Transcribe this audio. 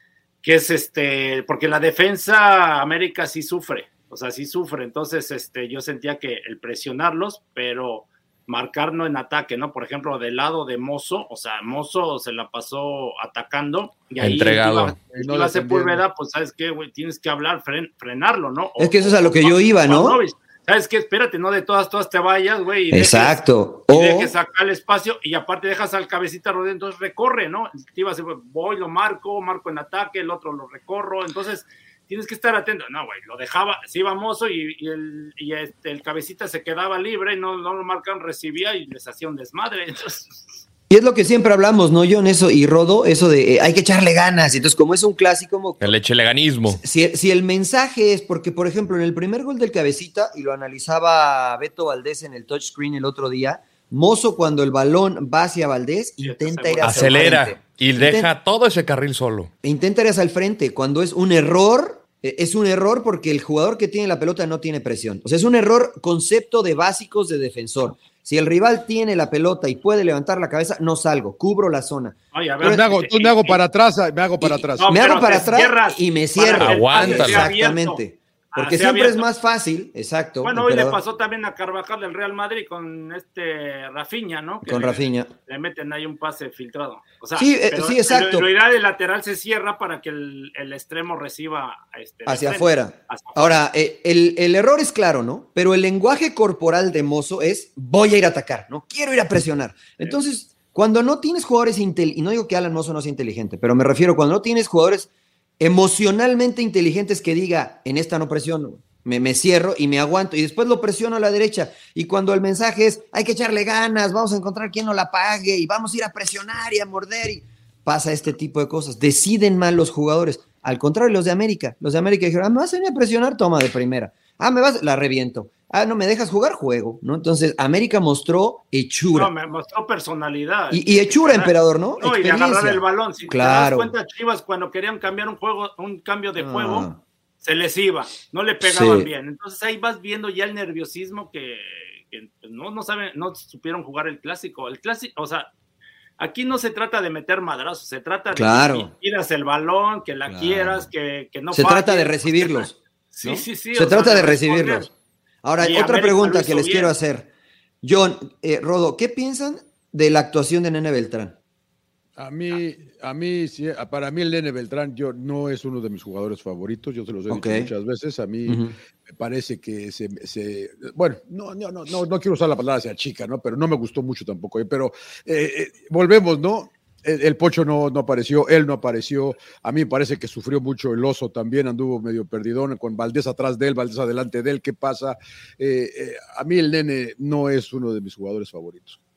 que es este, porque la defensa América sí sufre, o sea, sí sufre, entonces este, yo sentía que el presionarlos, pero marcar no en ataque, ¿no? Por ejemplo, del lado de Mozo, o sea, Mozo se la pasó atacando y ahí Entregado. iba- Y no iba defendiendo. a Sepúlveda, pues sabes qué, güey, tienes que hablar, fren- frenarlo, ¿no? O- Es que eso es a lo que yo iba, ¿no? Pavlovich, ¿Sabes qué? Espérate, no de todas, todas te vayas, güey. y dejes- Exacto. Y O, dejes sacar el espacio y aparte dejas al cabecita rodeo, entonces recorre, ¿no? Te ibas, güey, voy, lo marco, marco en ataque, el otro lo recorro, entonces tienes que estar atento. No, güey, lo dejaba, se iba mozo y, y el, y este, el cabecita se quedaba libre, no, no lo marcan, recibía y les hacía un desmadre. Entonces, y es lo que siempre hablamos, ¿no, John? Eso, y Rodo, eso de eh, hay que echarle ganas. Entonces, como es un clásico, como El echeleganismo. Si, si el mensaje es, porque por ejemplo, en el primer gol del cabecita, y lo analizaba Beto Valdés en el touchscreen el otro día, Mozo cuando el balón va hacia Valdés, Sí, intenta está ir hacia el Acelera frente. y Inten- deja todo ese carril solo. Intenta ir hacia el frente. Cuando es un error, eh, es un error porque el jugador que tiene la pelota no tiene presión. O sea, es un error concepto de básicos de defensor. Si el rival tiene la pelota y puede levantar la cabeza, no salgo, cubro la zona. oye, a ver, Yo me hago, yo me hago y- para atrás, ah, me hago para atrás. eh, No, me hago pero para te atrás cierras y me para cierro. que el Aguántala. pase esté Exactamente. abierto. Porque Ah, sea siempre es abierto. más fácil, exacto. Bueno, hoy le emperador, pasó también a Carvajal del Real Madrid con este Rafiña, ¿no? Que con le- Rafiña. Le meten ahí un pase filtrado. O sea, Sí, eh, sí, exacto. Lo, lo irá de lateral se cierra para que el, el extremo reciba este, de Hacia frente. afuera. Hacia afuera. Ahora, eh, el, el error es claro, ¿no? Pero el lenguaje corporal de Mozo es voy a ir a atacar, ¿no? Quiero ir a presionar. Entonces, cuando no tienes jugadores inteligentes, y no digo que Alan Mozo no sea inteligente, pero me refiero cuando no tienes jugadores emocionalmente inteligentes que diga, en esta no presiono, me, me cierro y me aguanto, y después lo presiono a la derecha, y cuando el mensaje es, hay que echarle ganas, vamos a encontrar quien no la pague, y vamos a ir a presionar y a morder, y pasa este tipo de cosas, deciden mal los jugadores, al contrario los de América, los de América dijeron, ah, me vas a venir a presionar, toma de primera, ah, me vas, la reviento, ah, no me dejas jugar, juego, ¿no? Entonces, América mostró hechura, No, me mostró personalidad. y, y hechura, emperador, ¿no? No, y de agarrar Experiencia. el balón. Si Claro. te das cuenta, Chivas, cuando querían cambiar un juego, un cambio de Ah. juego, se les iba, no le pegaban Sí. bien. Entonces ahí vas viendo ya el nerviosismo que, que pues, no, no saben, no supieron jugar el clásico. El clásico, o sea, aquí no se trata de meter madrazos, se trata de Claro. que tiras el balón, que la Claro. quieras, que, que no Se trata de falles. recibirlos. Sí, ¿no? sí, sí, Se o sea, trata de responder. recibirlos. Ahora, Y otra América pregunta lo que hizo les bien. quiero hacer. John, eh, Rodo, ¿qué piensan de la actuación de Nene Beltrán? A mí, a mí, sí, para mí el Nene Beltrán yo, no es uno de mis jugadores favoritos, yo se los he Ok. dicho muchas veces, a mí Ujú. me parece que se, se- bueno, no, no, no, no, no quiero usar la palabra sea chica, ¿no? Pero no me gustó mucho tampoco, eh, pero eh, eh, volvemos, ¿no? El, el Pocho no, no apareció, él no apareció, a mí me parece que sufrió mucho el oso también, anduvo medio perdidón, con Valdés atrás de él, Valdés adelante de él, ¿qué pasa? Eh, eh, a mí el Nene no es uno de mis jugadores favoritos.